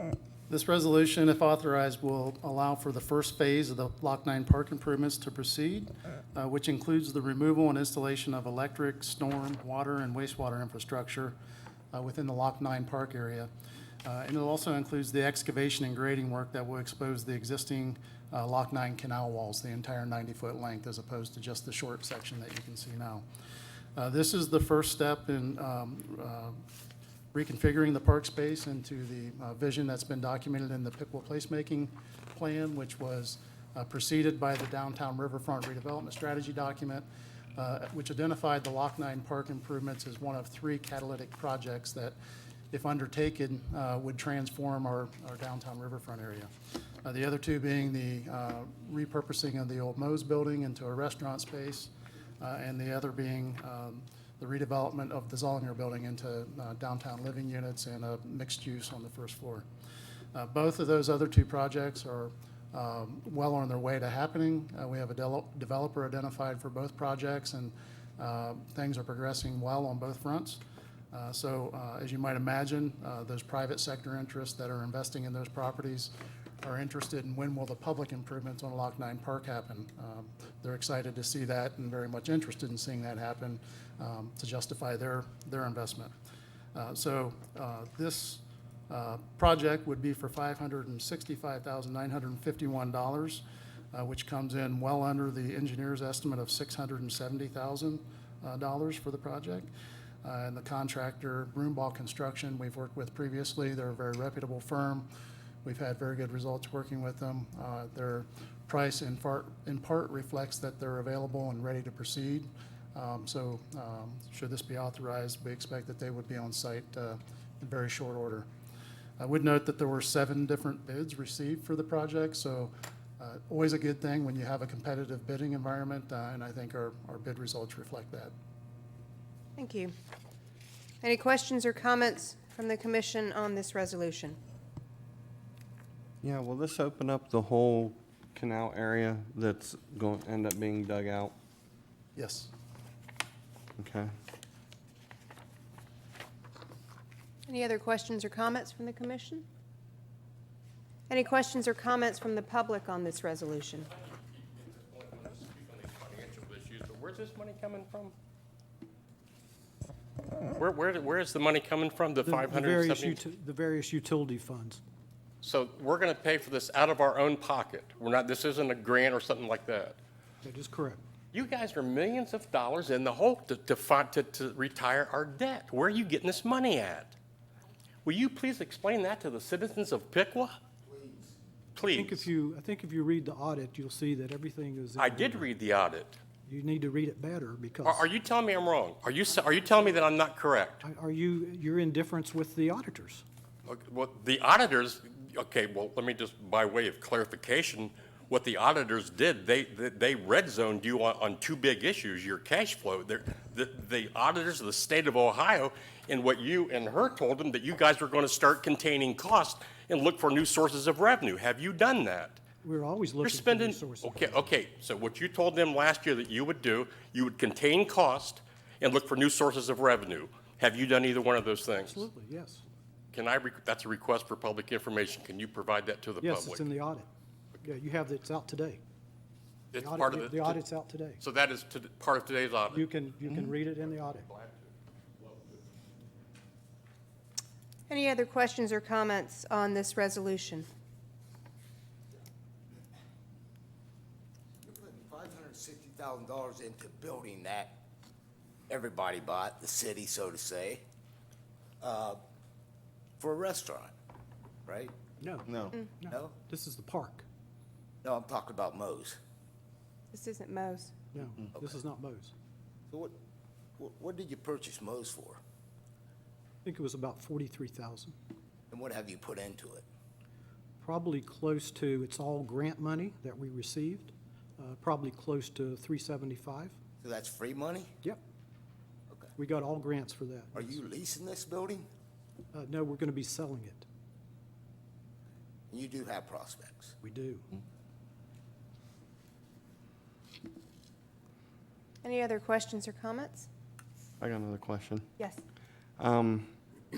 This resolution, if authorized, will allow for the first phase of the Block 9 park improvements to proceed, uh, which includes the removal and installation of electric, storm, water, and wastewater infrastructure uh, within the Lock 9 park area. Uh, And it also includes the excavation and grading work that will expose the existing uh, Lock 9 canal walls, the entire 90-foot length, as opposed to just the short section that you can see now. Uh, This is the first step in um, uh, reconfiguring the park space into the uh, vision that's been documented in the Pickwa Placemaking Plan, which was uh, preceded by the Downtown Riverfront Redevelopment Strategy Document, uh, which identified the Lock Nine Park improvements as one of three catalytic projects that, if undertaken, uh, would transform our our downtown riverfront area. Uh, The other two being the uh, repurposing of the old Mo's Building into a restaurant space, uh, and the other being um, the redevelopment of the Zollinger Building into uh, downtown living units and a mixed use on the first floor. Uh, Both of those other two projects are um, well on their way to happening. Uh, We have a del- developer identified for both projects, and uh, things are progressing well on both fronts. Uh, So, uh, as you might imagine, uh, those private sector interests that are investing in those properties are interested in when will the public improvements on Lock Nine Park happen. Um, They're excited to see that and very much interested in seeing that happen um, to justify their, their investment. Uh, So uh, this uh, project would be for $565,951, uh, which comes in well under the engineer's estimate of $670,000 uh, for the project. Uh, And the contractor, Broomball Construction, we've worked with previously, they're a very reputable firm. We've had very good results working with them. Uh, Their price in part, in part reflects that they're available and ready to proceed. Um, So um, should this be authorized, we expect that they would be on site uh, in very short order. I would note that there were seven different bids received for the project, so uh, always a good thing when you have a competitive bidding environment, uh, and I think our, our bid results reflect that. Thank you. Any questions or comments from the commission on this resolution? Yeah, will this open up the whole canal area that's going, to end up being dug out? Yes. Okay. Any other questions or comments from the commission? Any questions or comments from the public on this resolution? financial issues, but where's this money coming from? Where, where, where is the money coming from, the The- the five hundred and various seventy? uti- The various utility funds. So we're gonna pay for this out of our own pocket. We're not, this isn't a grant or something like that. That is correct. You guys are millions of dollars in the hole to, to find, to, to retire our debt. Where are you getting this money at? Will you please explain that to the citizens of Pickwa? I Please. think if you, I think if you read the audit, you'll see that everything is. in I did order. read the audit. You need to read it better because. Are, are you telling me I'm wrong? Are you, s- are you telling me that I'm not correct? Are you, you're indifference with the auditors? Okay, Well, the auditors, okay, well, let me just, by way of clarification, what the auditors did, they, they- they red zoned you on, on two big issues, your cash flow. They're- The, the auditors of the state of Ohio, and what you and her told them, that you guys were gonna start containing costs and look for new sources of revenue. Have you done that? We're always You're looking for spending, resources. okay, okay, so what you told them last year that you would do, you would contain cost and look for new sources of revenue. Have you done either one of those things? Absolutely, yes. Can I, requ- that's a request for public information. Can you provide that to the Yes, it's in public? the audit. Yeah, you have, it's out today. The It's audit- part of The the, audit's out today. so that is to- part of today's You audit. can, you Mm-hmm. can read it in the audit. Any other questions or comments on this resolution? You're putting five hundred and sixty thousand dollars into building that everybody bought, the city, so to say, uh, for a restaurant, right? No, No. No? this is the park. No, I'm talking about Mo's. This isn't Mo's. No, Mm-hmm. this is not Mo's. So what, what, what did you purchase Mo's for? I think it was about 43,000. And what have you put into it? Probably close to, it's all grant money that we received, uh, probably close to 375. So that's free money? Yep. Okay. We got all grants for that. Are you leasing this building? Uh, No, we're going to be selling it. And you do have prospects. We do. Any other questions or comments? I got another question. Yes. Um,